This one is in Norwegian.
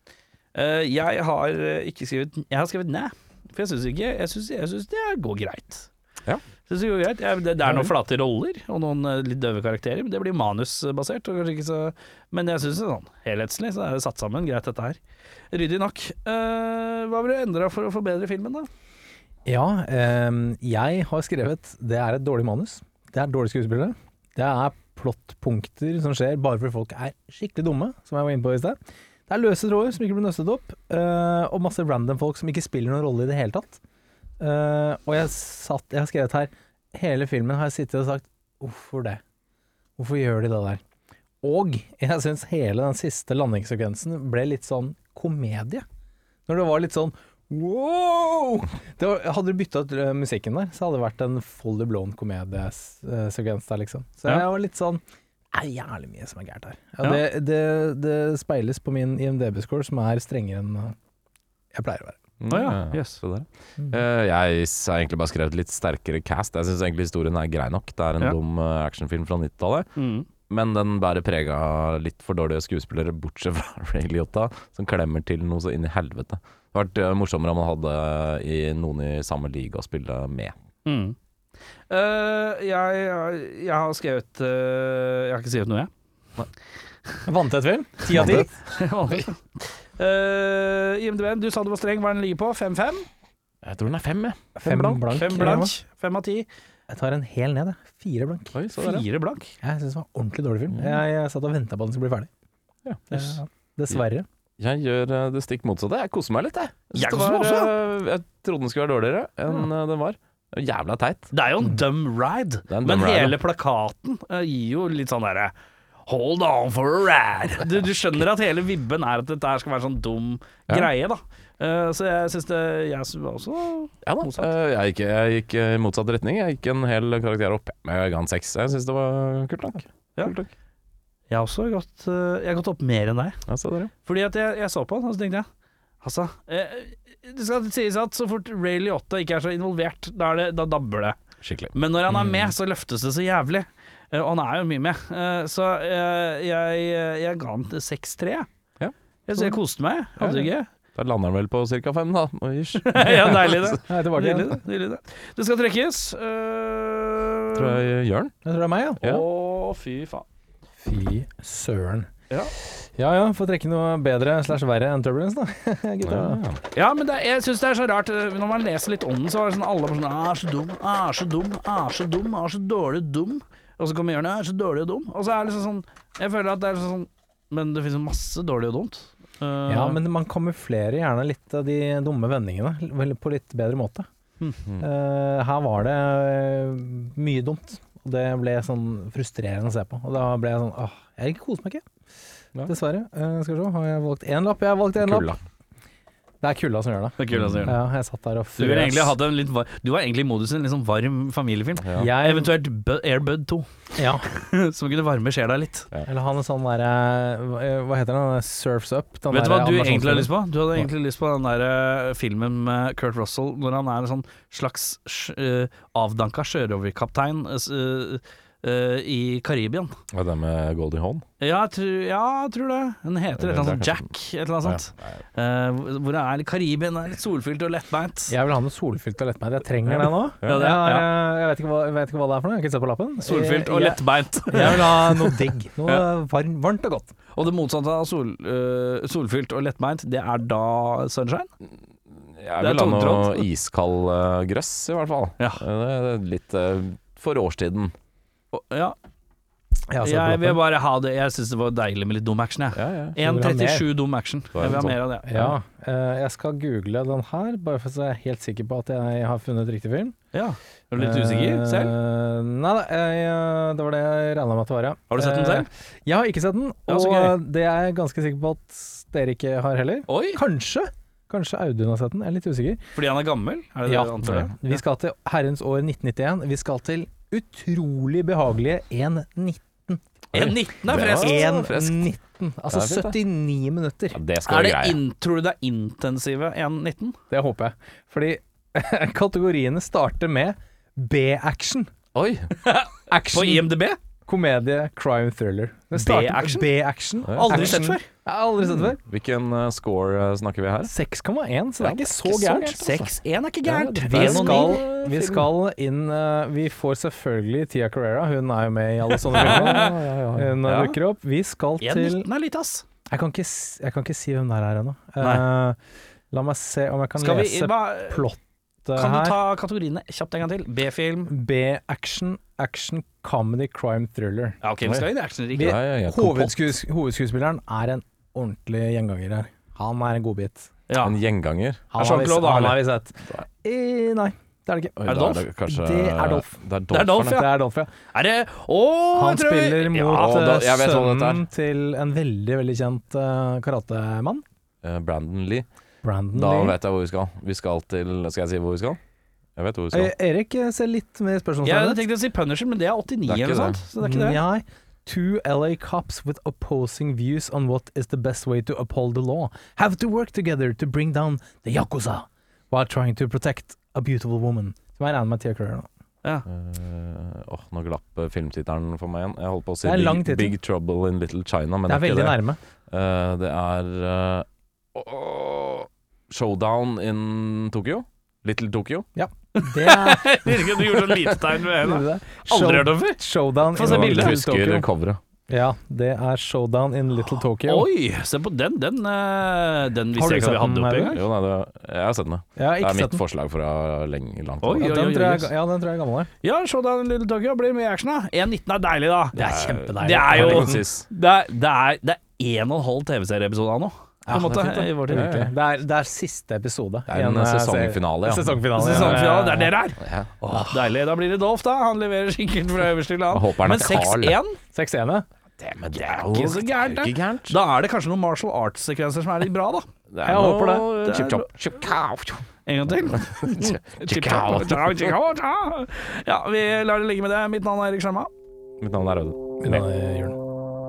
Eh, jeg har eh, ikke skrevet Jeg har skrevet nei. For jeg syns ikke Jeg synes- jeg synes det går greit. Ja. Synes det, går greit. Jeg, det, det er noen flate roller og noen eh, litt døve karakterer, men det blir manusbasert. Og kanskje ikke så, men jeg syns sånn helhetslig så er det satt sammen greit, dette her. Ryddig nok. Eh, hva ville du endra for å forbedre filmen, da? Ja, ehm, jeg har skrevet Det er et dårlig manus. Det er dårlige skuespillere. Det er plottpunkter som skjer bare fordi folk er skikkelig dumme, som jeg var inne på i sted. Det er løse tråder som ikke blir nøstet opp, eh, og masse random folk som ikke spiller noen rolle i det hele tatt. Eh, og jeg, satt, jeg har skrevet her Hele filmen har jeg sittet og sagt Hvorfor det? Hvorfor gjør de det der? Og jeg syns hele den siste landingssekvensen ble litt sånn komedie. Når det var litt sånn wow! Det var, hadde du bytta ut eh, musikken der, så hadde det vært en fully blown komediesekvens der, liksom. Så Ja. jeg var litt sånn Det er jævlig mye som er gærent her. Ja, Ja. Det, det, det speiles på min IMDb-score, som er strengere enn eh, jeg pleier å være. Mm, Å ja, jøss. så der. Eh, jeg s- har egentlig bare skrevet litt sterkere cast. Jeg syns egentlig historien er grei nok. Det er en Ja. Mm. dum eh, actionfilm fra 90-tallet. Men den bærer preg av litt for dårlige skuespillere, bortsett fra Ray Liotta, som klemmer til noe så inn i helvete. Det hadde vært eh, morsommere om han hadde eh, i noen i samme liga å spille med. Mm. Eh, jeg, jeg, jeg har skrevet eh, Jeg har ikke skrevet noe, jeg. Vanntett film. Ti av ti. Eh, IMDb, du sa du var streng. Hva er den ligger på? 5-5? Jeg tror den er fem, jeg. Fem blank. Fem blank? Fem av ti? Jeg tar en hel ned, jeg. Fire blank. Oi, så der, ja. Fire blank? Jeg syns det var en ordentlig dårlig film. Jeg, jeg satt og venta på at den skulle bli ferdig. Ja. Det, dessverre. Jeg gjør eh, det stikk motsatte. Jeg koser meg litt, jeg. synes Jeg det koser meg var, også, eh, jeg trodde den skulle være dårligere enn eh, den var. Det er Jævla teit. Det er jo en dumb ride, Det er en men dumb ride, hele plakaten eh, gir jo litt sånn derre Hold on for a ride. Du, du skjønner at hele vibben er at dette her skal være sånn dum Ja. greie, da. Eh, så jeg syns det Jeg synes også Ja da. Motsatt. Eh, Jeg gikk, jeg gikk eh, i motsatt retning. Jeg gikk en hel karakter opp. Men jeg ga han seks. Jeg syns det var kult nok. Ja. Kult nok. Jeg har også gått, eh, jeg har gått opp mer enn deg. Ja, se der, ja. Fordi at jeg, jeg så på den, og så tenkte jeg Altså, eh, det skal sies at så fort Ray Liotta ikke er så involvert, da, er det, da dabber det. Skikkelig. Men når han er med, så løftes det så jævlig. Eh, Og han er jo mye med. Eh, Så eh, jeg, jeg ga han til 6-3. jeg. Ja. Jeg, så jeg koste meg. Hadde det gøy. Da lander han vel på ca. fem, da. Oi, hysj. ja, deilig det. Jeg er tilbake Nydelig igjen. det. Nydelig det. Det skal trekkes. eh, Tror jeg gjør den. Jeg tror det er meg, ja. Ja. Å, fy faen. Fy søren. Ja. ja ja, får trekke noe bedre slash verre enn Turbulence, da. Gutta. Ja. Ja, men det, jeg syns det er så rart eh, Når man leser litt om den, så er det sånn alle bare sånn «Ah, 'Er så dum, er så dum, ah, er så dum, er så dårlig dum'. Og så kommer Jørn «Ah, 'Er så dårlig og dum'. Og så er det liksom sånn Jeg føler at det er sånn Men det finnes jo masse dårlig og dumt. Eh, Ja, men man kamuflerer gjerne litt av de dumme vendingene vel, på litt bedre måte. Mhm. Eh, her var det eh, mye dumt, og det ble sånn frustrerende å se på. Og da ble jeg sånn åh, jeg koser meg ikke. Ja. Dessverre. Eh, skal vi se, har jeg valgt én lapp? Jeg har valgt én lapp. Kulla. Det er kulda som gjør det. Det er kult, altså, Mm. Jørn. Ja, jeg satt der og Du, ville egentlig hatt en litt var, du var egentlig i modus i en litt sånn varm familiefilm. Ja. Jeg, Eventuelt Bu- Air Bud 2, ja, som kunne varme sjela litt. eller han en sånn derre Hva heter den? Surfs Up? Sånn Den Vet du hva der du egentlig har animasjonsfilmen. lyst på? Du hadde egentlig lyst på den der eh, filmen med Kurt Russell når han er en sånn slags sj- eh, avdanka sjørøverkaptein eh, s- eh, eh, i Karibien. Og det med Goldie Hawn. Ja, jeg tror, ja, jeg tror det. Den heter et eller annet sånt Det er Jack, et eller annet sånt. Eh, hvor- hvor det er litt Karibien, det er litt solfylt og lettbeint. Jeg vil ha noe solfylt og lettbeint. Jeg trenger det nå. Ja, det- jeg, har, ja. eh, jeg, vet ikke hva, jeg vet ikke hva det er for noe. Jeg har ikke sett på lappen. Solfylt Eh, og Jeg- lettbeint. Jeg, jeg vil ha noe digg. Noe varm, varmt og godt. Og det motsatte av sol, eh, solfylt og lettbeint, det er da sunshine? Det Jeg er vil ha noe tungtrådd. iskald eh, grøss, i hvert fall. Ja. Eh, Det det er litt eh, for årstiden. Og- Ja, Jeg har sett på jeg vil lappen. bare ha det. Jeg syns det var deilig med litt dum action, jeg. Ja, ja. 1.37 dum action. Jeg vil ha mer av det. Ja, eh, jeg skal google den her, bare for å være helt sikker på at jeg har funnet riktig film. Ja. Er du litt usikker Eh, selv? Nei da, jeg- eh, det var det jeg regna med at det var, ja. Har du sett den Eh, selv? Jeg har ikke sett den, Ja, så og gøy. det er jeg ganske sikker på at dere ikke har heller. Oi, Kanskje. Kanskje Audun har sett den, jeg er litt usikker. fordi han er gammel? Er det det Ja. du antar det? Vi skal til herrens år 1991. Vi skal til utrolig behagelige 1.19. 1.19 er Det freskt! var- Ja, 1.19. Altså Det er fint, 79 minutter. Ja, det Er skal du det greie. in, tror du det er intensive 1.19? Det håper jeg. Fordi kategoriene starter med B-action. Oi! På Action, IMDb? komedie, crime, thriller. Det starter med B-action? B-action. Ja. Aldri sett Action. før. Jeg har aldri sett det før. Hvilken eh, score eh, snakker vi her? 6,1, så det er ikke så ikke så gærent. gærent, altså. 6-1 er ikke gærent. gærent. Vi Det er noen skal, nye vi film. skal inn eh, Vi får selvfølgelig Tia Carrera, hun er jo med i alle sånne filmer. Hun Ja. dukker opp. Vi skal til 1.19 er lite, ass. Jeg kan ikke, s- jeg kan ikke si hvem det er ennå. Nei. Eh, la meg se om jeg kan Skal vi lese hva, plottet Kan du her. ta kategoriene kjapt en gang til? B-film. B-action, action, comedy, crime, thriller. Ja, ok, vi skal inn i actionriket. Ja, ja, ja. Kompott. Hovedskues, hovedskuespilleren er en ordentlig gjenganger her. Han er en godbit. Ja. En gjenganger. Han, Er har vi- Jean-Claude, da, han eller? har vi sett. Eh, nei, det er det ikke. Oi, det da Dolph? kanskje- Det er Dolph. Det er Dolph, Det er Dolph, ja. Det er Dolph, ja. Er det Å, Han jeg tror vi- spiller mot Ja, da- eh, jeg vet hva dette er. sønnen til en veldig, veldig kjent eh, karatemann. Eh, Brandon Lee. Brandon Da Lee. vet jeg hvor vi skal. Vi skal til Skal jeg si hvor vi skal? Jeg vet hvor vi skal. Eh, Erik eh, ser litt mer Jeg spørsmålstegn hadde tenkt å si Punisher, men det er 89 Det er ikke eller noe sånt. det. Så det er ikke det. Nei. Two LA cops with opposing views on what is the best way to uphold the law have to work together to bring down the Yakuza while trying to protect a beautiful woman. Som jeg regner med Tia Carrera nå. Ja. Eh, åh, nå glapp eh, filmtittelen for meg igjen. Jeg holdt på å si Det er en lang Big, tittel. Big Trouble in Little China, men Det er det er veldig ikke det. nærme. Eh, det er eh, åh, Showdown in Tokyo. Little Tokyo. Det er Virker du gjorde så lite tegn med hendene. Aldri Show- hørt om før. Showdown Få se in Jeg bildet. Little husker Tokyo. coveret. Ja, det er Showdown in Little Tokyo. Oi, se på den. Den, eh, den Har du visste jeg ikke sett at vi hadde den, oppe Mauro? engang. Jo, nei, det, jeg har sett den. Jeg har Det ikke er sett mitt den. forslag fra lenge, langt Oi, tilbake. Ja, den tror jeg ja, den tror jeg er gammel. jeg. Ja, se da, Little Tokyo blir mye action, da. 1.19 er deilig, da. Det er kjempedeilig. Det er Veldig jo konsis. Det er, det er, det er en og en halv TV-serieepisode av nå. På en måte, i vår tid. Det er, det er, det er siste episode. Det er en I eh, sesongfinale, ja. serie- Sesongfinale, ja. Sesongfinale, det er det det er. Ja. Åh, deilig. Da blir det Dolph, da. Han leverer sikkert fra øverste hylle. Jeg håper han. han er Men Carl. 6-1, Seks ene. Det, men det er ikke så gærent, det. er jo ikke gærent. da er det kanskje noen martial arts-sekvenser som er litt bra, da. Det Jeg håper det. Det er Chip-chop. En gang til. Chip-chop. Chip-chop. Chip-chop. Ja, vi lar det ligge med det. Mitt navn er Erik Sjarma. Mitt navn er Røde. Nei, gjør den.